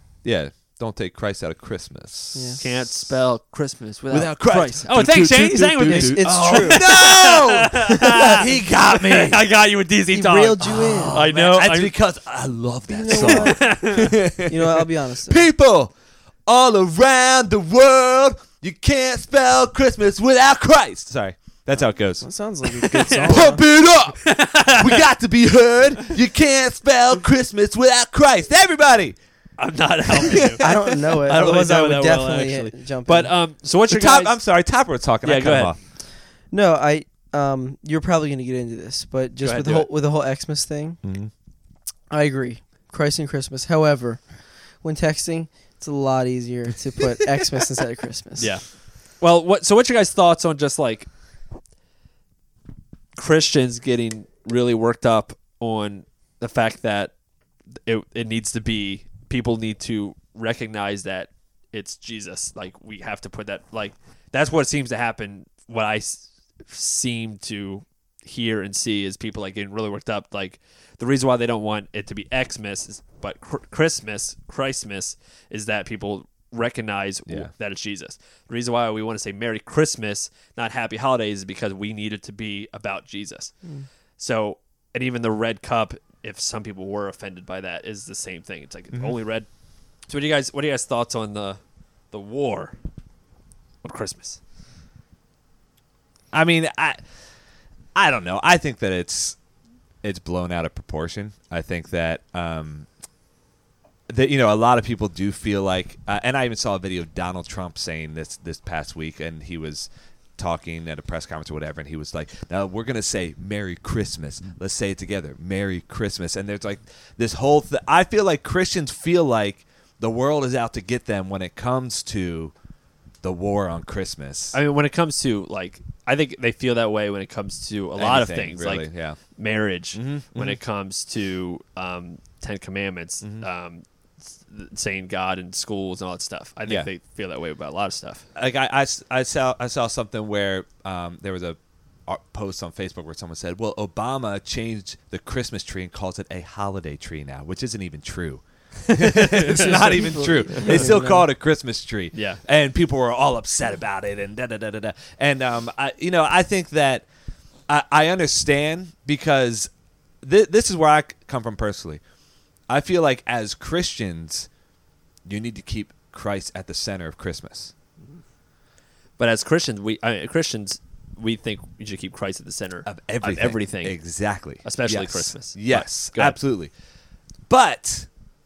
Yeah. Don't take Christ out of Christmas. Can't spell Christmas without, Without Christ. Oh. Oh, thanks, Shane. You sang with me. It's, it's true. No! he got me. I got you with DZ He Talk. reeled you in. I know. That's I'm- because I love that You know, song. what? you know what? I'll be honest. though. People all around the world, you can't spell Christmas without Christ. Sorry. That's how it goes. That sounds like a good song. Uh-huh. Pump it up. we got to be heard. You can't spell Christmas without Christ. Everybody. I'm not helping you. I don't know it. I don't really Otherwise, I know would that well, definitely actually. hit- jump. But in. um, so what's your Top, guys? I'm sorry, Topper was talking. Yeah, I go cut him ahead. off. no, I um, you're probably gonna get into this, but just ahead, with do the whole it. Mm-hmm. with the whole Xmas thing, I agree. Christ and Christmas. However, when texting, it's a lot easier to put Xmas instead of Christmas. Yeah. Well, what? So what's your guys' thoughts on just like Christians getting really worked up on the fact that it it needs to be people need to recognize that it's Jesus. Like we have to put that like that's what seems to happen. What I s- seem to hear and see is people like getting really worked up. Like the reason why they don't want it to be Xmas, is, but cr- Christmas, Christmas, is that people recognize w- Yeah. that it's Jesus. The reason why we want to say Merry Christmas, not Happy Holidays, is because we need it to be about Jesus. So, and even the red cup, if some people were offended by that, is the same thing. It's like only red. So, what do you guys? What are you guys' thoughts on the the war on Christmas? I mean, I I don't know. I think that it's it's blown out of proportion. I think that um that you know a lot of people do feel like uh, and I even saw a video of Donald Trump saying this this past week and he was talking at a press conference or whatever and he was like now we're going to say merry christmas let's say it together merry christmas and there's like this whole th- i feel like christians feel like the world is out to get them when it comes to the war on christmas I mean, when it comes to like, I think they feel that way when it comes to a lot of Anything, things, really, like yeah. Mm-hmm, marriage. when it comes to um, Ten Commandments, Mm-hmm. um, s- saying God in schools and all that stuff. I think Yeah. they feel that way about a lot of stuff. like I, I s- I saw I saw something where um, there was a ar- post on Facebook where someone said, "Well, Obama changed the Christmas tree and calls it a holiday tree now, which isn't even true." it's not even true. They still call it a Christmas tree. Yeah. and people were all upset about it, and da da da da da. And um, I, you know, I think that I, I understand because th- this is where I c- come from personally. I feel like as Christians, you need to keep Christ at the center of Christmas. But as Christians, we I mean, Christians we think we should keep Christ at the center of everything. everything. Exactly. Especially Yes. Christmas. Yes, Right. Go ahead. absolutely. But